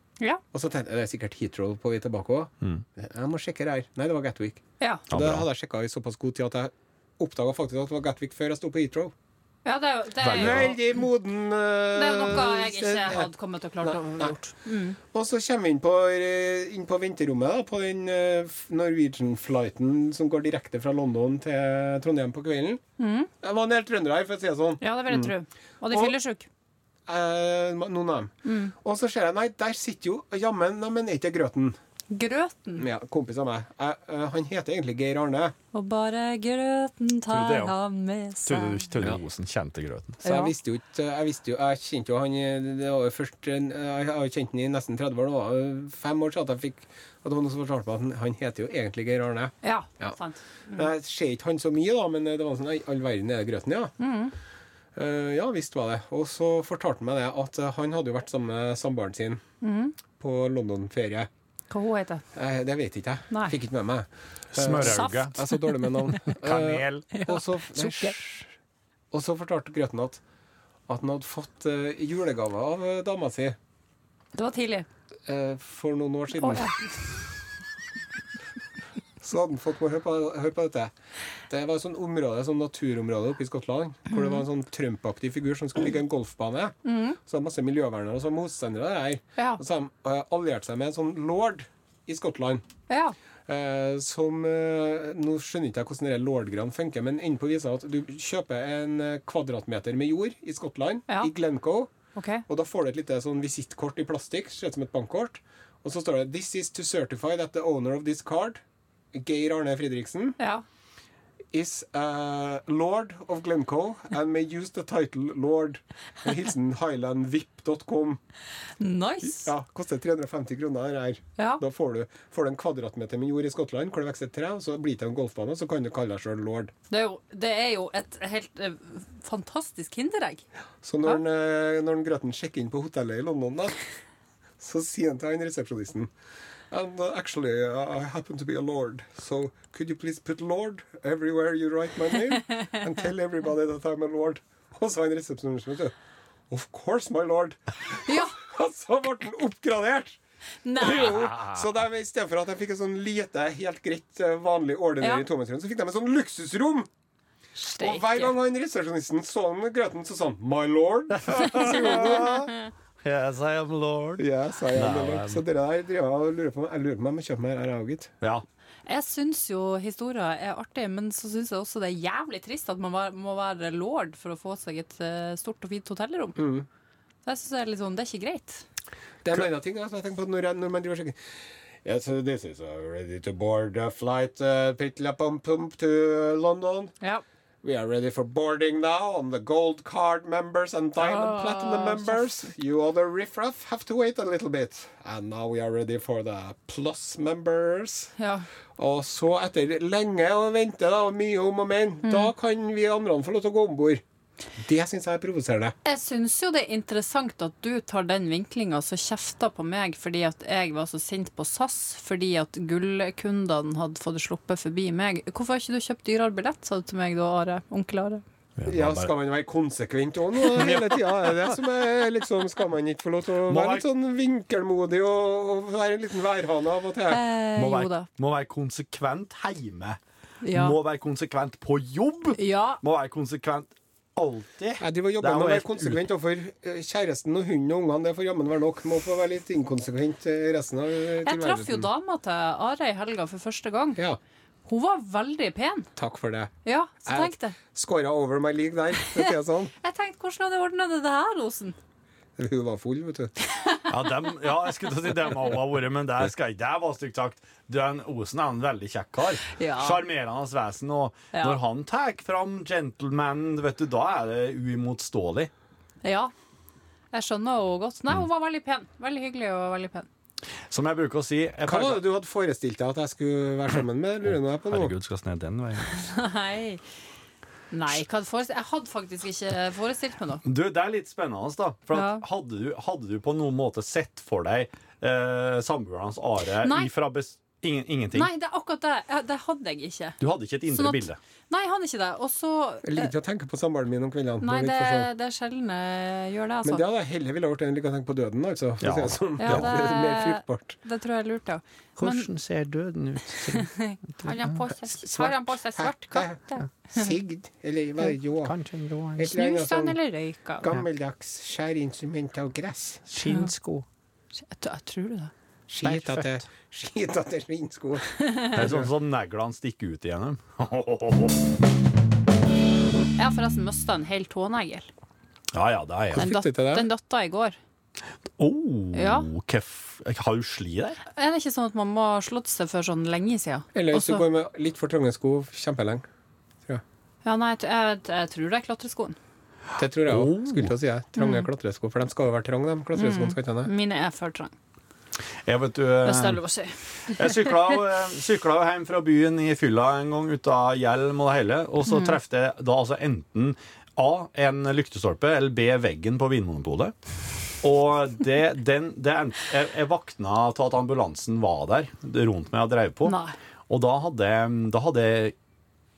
Ja. Og så tenkte jeg det er sikkert Heathrow på vei tilbake òg. Jeg må sjekke det her. Nei, det var Gatwick. Ja. Mm. Ja, det bra. hadde jeg sjekka i såpass god tid at jeg oppdaga faktisk at det var Gatwick før jeg sto på Heathrow. ja, det er jo det er jo, Veldig moden eh, det er jo noe jeg ikke sted. hadde kommet til å klare å Nei. gjort. Og så kommer vi inn på, eh, inn på vinterrommet, da, på den eh, f- Norwegian-flighten som går direkte fra London til Trondheim på kvelden. Jeg var en del trøndere her, for å si det sånn. Ja, det vil jeg tro. Og de Og- fyllesyke. Eh, noen av dem. Og så ser jeg, nei, der sitter jo jammen Nei, men er ikke det Grøten? Grøten. Ja, kompis av meg. Jeg, eh, han heter egentlig Geir Arne. Og bare grøten Tror det, ja. tar han med Trude, seg. Trude Osen kjente grøten. Så jeg Ja. visste jo ikke Jeg, visste jo, jeg kjente jo han eh, Det var jo først en- Jeg har jo kjent han i nesten 30 år. Det var jo fem år siden at jeg fikk At det var noen som fortalte meg at han, han heter jo egentlig Geir Arne. Ja, Ja. sant. Jeg ser ikke han så mye, da, men det var sånn «Nei, all verden er det grøten, ja. Mm. Eh, ja visst var det. Og så fortalte han meg det at eh, han hadde jo vært sammen med samboeren sin Mm. på London-ferie. Hva hun heter hun? Eh, det vet ikke jeg. Nei. Fikk ikke med meg. Smørauge. Jeg er så dårlig med navn. Kanel. Eh, og, så, og så fortalte Grøten at, at han hadde fått eh, julegave av eh, dama si Det var tidlig. eh, for noen år Å, siden. ja. Så hadde han fått Sånn, høre på, hør på dette. Det var et sånt område, sånn naturområde oppe i Skottland hvor det var en sånn Trump-aktig figur som skulle bygge en golfbane. Så det var masse miljøvernere og så motstandere der. Mm. Ja. Og så har de eh, alliert seg med en sånn lord i Skottland. ja. Eh, som eh, Nå skjønner ikke jeg hvordan dere lordgran funker, men innpå viser at du kjøper en eh, kvadratmeter med jord i Skottland, Ja. i Glencoe, OK. og da får du et lite sånn visittkort i plastikk, ser ut som et bankkort, og så står det 'This is to certify that the owner of this card'. Geir Arne Fredriksen Ja. is eh, lord of Glencoe and may use the title lord. Med Hilsen highlandvip.com. Nice. Ja, koster 350 kroner det her. Ja. Da får du, får du en kvadratmeter med jord i Skottland, hvor det vokser et tre, og så blir det til en golfbane, og så kan du kalle deg sjøl lord. Det er jo, det er jo et helt eh, fantastisk kinderegg. Så når, han, eh, når han Grøten sjekker inn på hotellet i London, da, så sier han til han resepsjonisten And uh, actually, I happen to be a lord, so could you please put lord everywhere you write my name? And tell everybody that I'm a lord. Og så han resepsjonisten, vet du. Of course, my lord. Ja. Og så ble han oppgradert. Nei. Jo, så de, i stedet for at de fikk et sånn lite, helt greit, eh, vanlig ordinær Ja. tomannsrom, så fikk de et sånn luksusrom. Og hver gang han resepsjonisten så han grøten, så sa han 'My lord'. Yes, I am lord. yes, I am the Nei, lord. Så dere der driver jeg og lurer på Jeg lurer på om jeg må kjøpe meg her, jeg òg, gitt. Ja. Jeg syns jo historier er artig, men så syns jeg også det er jævlig trist at man var- må være lord for å få seg et eh, stort og fint hotellrom. Mm. Så jeg synes det er litt sånn, det er ikke greit. Det er en annen ting da, som jeg tenker på når, jeg, når man driver og sjekker. Yes, uh, this is uh, ready to board a flight uh, pitlapum-pum to London. Ja. We are ready for boarding now on the gold card members and diamond Ah, platinum members. You other riffraff have to wait a little bit. And now we are ready for the plus members. ja. Og så, etter lenge å vente da, og mye om og men, da kan vi andre få lov til å gå om bord. Det syns jeg er provoserende. Jeg syns jo det er interessant at du tar den vinklinga og kjefter på meg fordi at jeg var så sint på SAS fordi at gullkundene hadde fått sluppet forbi meg. Hvorfor har ikke du kjøpt dyrere billett, sa du til meg da, Are? Onkel Are. Ja, Skal man være konsekvent òg nå hele tida? Er det som er liksom Skal man ikke få lov til å Må være litt være- sånn vinkelmodig og, og være en liten værhane av og til? Eh, Må jo være, da. må være konsekvent hjemme. Ja. Må være konsekvent på jobb. ja. Må være konsekvent alltid. Jeg driver og Det jobber er med jo å være helt konsekvent overfor eh, kjæresten og hunden og ungene. Det får jammen være nok. Må få være litt inkonsekvent eh, resten av eh, Jeg tilværelsen. sånn. traff jo dama til Are i helga for første gang. Ja, Hun var veldig pen. takk for det. Ja, så Jeg- tenkte jeg. Skåra over my league der, for å si det sånn. Jeg tenkte, hvordan hadde jeg ordna det her, Osen? Hun var full, vet du. Ja, dem, ja jeg skulle til å si dem har også vært, men det skal ikke jeg være stygt sagt. Den Osen er en veldig kjekk kar. Ja. Sjarmerende vesen. Og Ja. når han tar fram gentlemanen, vet du, da er det uimotståelig. Ja. Jeg skjønner henne godt. Nei, hun var veldig pen. Veldig hyggelig og veldig pen. Som jeg bruker å si jeg Hva var det du hadde forestilt deg at jeg skulle være sammen med? Lurer nå jeg på nå. Herregud, skal vi ned den veien? Nei. Nei, hva hadde forestilt? jeg hadde faktisk ikke forestilt meg noe. Du, Det er litt spennende. da For at Ja. hadde, du, hadde du på noen måte sett for deg eh, samboeren hans Are Nei. ifra bes Ingen, ingenting. Nei, det er akkurat det. Jeg- Det hadde jeg ikke. Du hadde ikke et indre Sånn at- bilde. Nei, jeg hadde ikke det. Og så Jeg liker å tenke på samboeren min om kveldene. Nei, når vi det, ikke får sove. det er sjelden jeg gjør det, altså. Men det hadde jeg heller ville gjort enn like å tenke på døden, altså. For Ja. å si det sånn. Ja, det er mer det- fruktbart. Det tror jeg er lurt, ja. Men ser døden ut? har han på seg, har han på seg svart katte? Sigd, eller hva er det, jo? Kanskje en blå Et eller annet Snuser han sånn eller røyker han? Gammeldags skjæreinstrument av gress. skinnsko. Jeg t- jeg tror det. Skitete skitete skinnsko. Det er sånn som neglene stikker ut igjennom. Jeg har forresten mista en hel tånegl. Ja ja, det er jeg. Den, fikk du dat til det? den datta i går. Oh, Ja. kef- Har du sli der? Er det ikke sånn at man må ha slått seg for sånn lenge siden? Eller hvis Også- du går med litt for trange sko kjempelenge. Ja, nei, jeg, t- jeg, jeg tror det er klatreskoen. Det tror jeg Oh. òg. Skulle til å si det. Trange Mm. klatresko. For de skal jo være trange, de klatreskoene. Skal ikke de det? Mine er for trang, Jeg vet du hvis det er eh, lov å si. Jeg sykla jo, eh, sykla jo hjem fra byen i fylla en gang uten hjelm og det hele, og så traff jeg da altså enten A. En lyktestolpe, eller B. Veggen på Vinmonopolet. Og det, den, det en- jeg, jeg vakna til at ambulansen var der rundt meg og drev på. Nei. Og da hadde, jeg- da hadde jeg